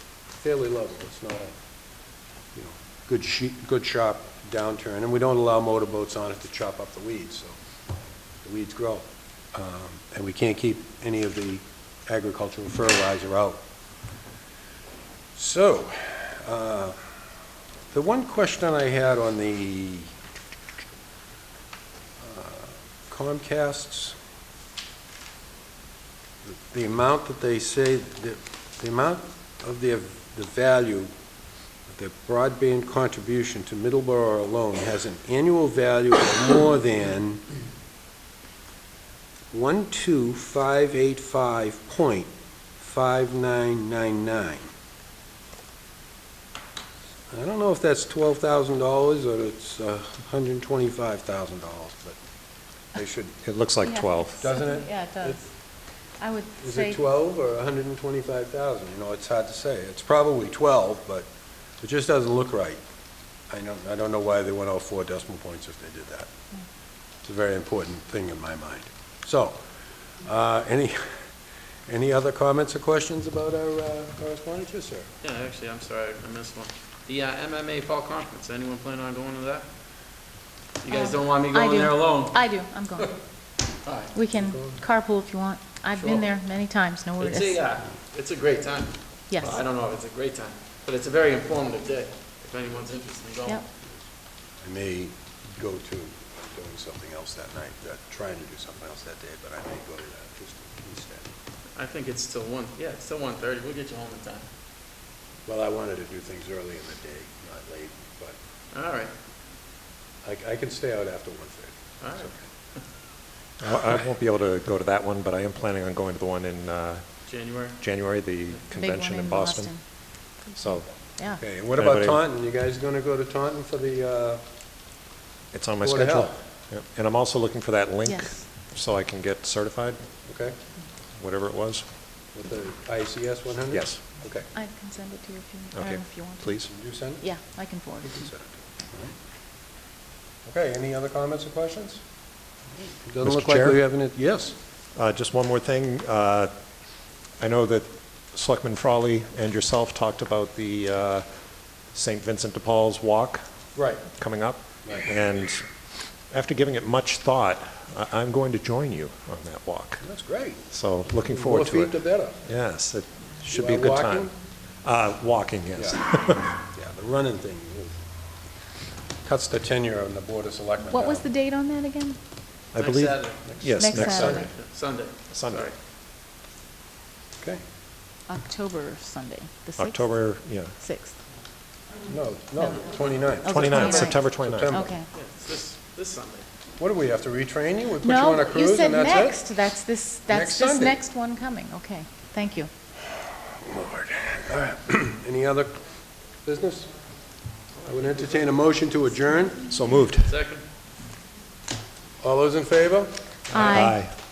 fairly level. It's not a, you know, good sheet, good sharp downturn. And we don't allow motorboats on it to chop up the weeds, so the weeds grow. Um, And we can't keep any of the agricultural fertilizer out. So, uh, the one question I had on the uh, Comcast's, the- the amount that they say, the, the amount of their, the value, of their broadband contribution to Middleborough alone has an annual value of more than 12585.5999. I don't know if that's twelve thousand dollars or it's a hundred and twenty-five thousand dollars, but they should, It looks like Yeah, 12. Doesn't it? Yeah, it does. I would is say, it twelve or a hundred and twenty-five thousand? You know, it's hard to say. It's probably twelve, but it just doesn't look right. I don't, I don't know why they went all four decimal points if they did that. It's a very important thing in my mind. So, uh, any, any other comments or questions about our uh, correspondence, Yes, sir? Yeah, actually, I'm sorry, I missed one. The uh, MMA Fall Conference, anyone planning on going to that? You guys Um, don't want me I going do. there alone? I do, I'm going. All right. We can carpool if you want. I've Sure. been there many times, no It's a, worries. uh, it's a great time. Well, I Yes, don't know if it's a great time, but it's a very informative day, if anyone's interested in going. Yep. I may go to doing something else that night, uh, trying to do something else that day, but I may go to that just instead. I think it's till one, yeah, it's till one thirty, we'll get you home in time. Well, I wanted to do things early in the day, not late, but All right, I, I can stay out after one thirty. all right. I I won't be able to go to that one, but I am planning on going to the one in uh, January, January, the big one convention in in Boston. Boston. So Yeah, Okay, and what about Anybody- Taunton? You guys gonna go to Taunton for the, uh, it's on my Board of schedule. Health. Yep. And I'm also looking for that link Yes. so I can get certified, okay, whatever it was. with the ICS one hundred? Yes. Okay. I can send it to you if you, I don't Okay, know if you want. to. please. Did you send it? Yeah, I can forward You it. can send it. Okay, any other comments or questions? Doesn't Mr. look like Chair? we have any, yes? Uh, Just one more thing. Uh, I know that Selectman Frawley and yourself talked about the uh, St. Vincent de Paul's Walk Right. coming up. Right. And after giving it much thought, I- I'm going to join you on that walk. That's great. So looking forward to More feet, the it. better. Yes, it You should be a are good walking? time. Uh, Walking, yes. Yeah, the running thing cuts the tenure on the Board of Uh, Selectmen. What down. was the date on that again? I next believe, Saturday, yes, Next next Saturday. Saturday. Sunday. Sunday, Sorry. Okay, October Sunday, the 6th? October, yeah, 6th. no, no, 29th. Oh, 29th, 29th. September 29th. September. Okay. Yeah, it's this, this Sunday. What do we have to retrain you? We put you on No, a you cruise said and that's it? next, that's this, Next that's this Sunday. next one coming, okay, thank you. Lord. All right. Any other business? I would entertain a motion to adjourn. So moved. Second? All those in favor? Aye.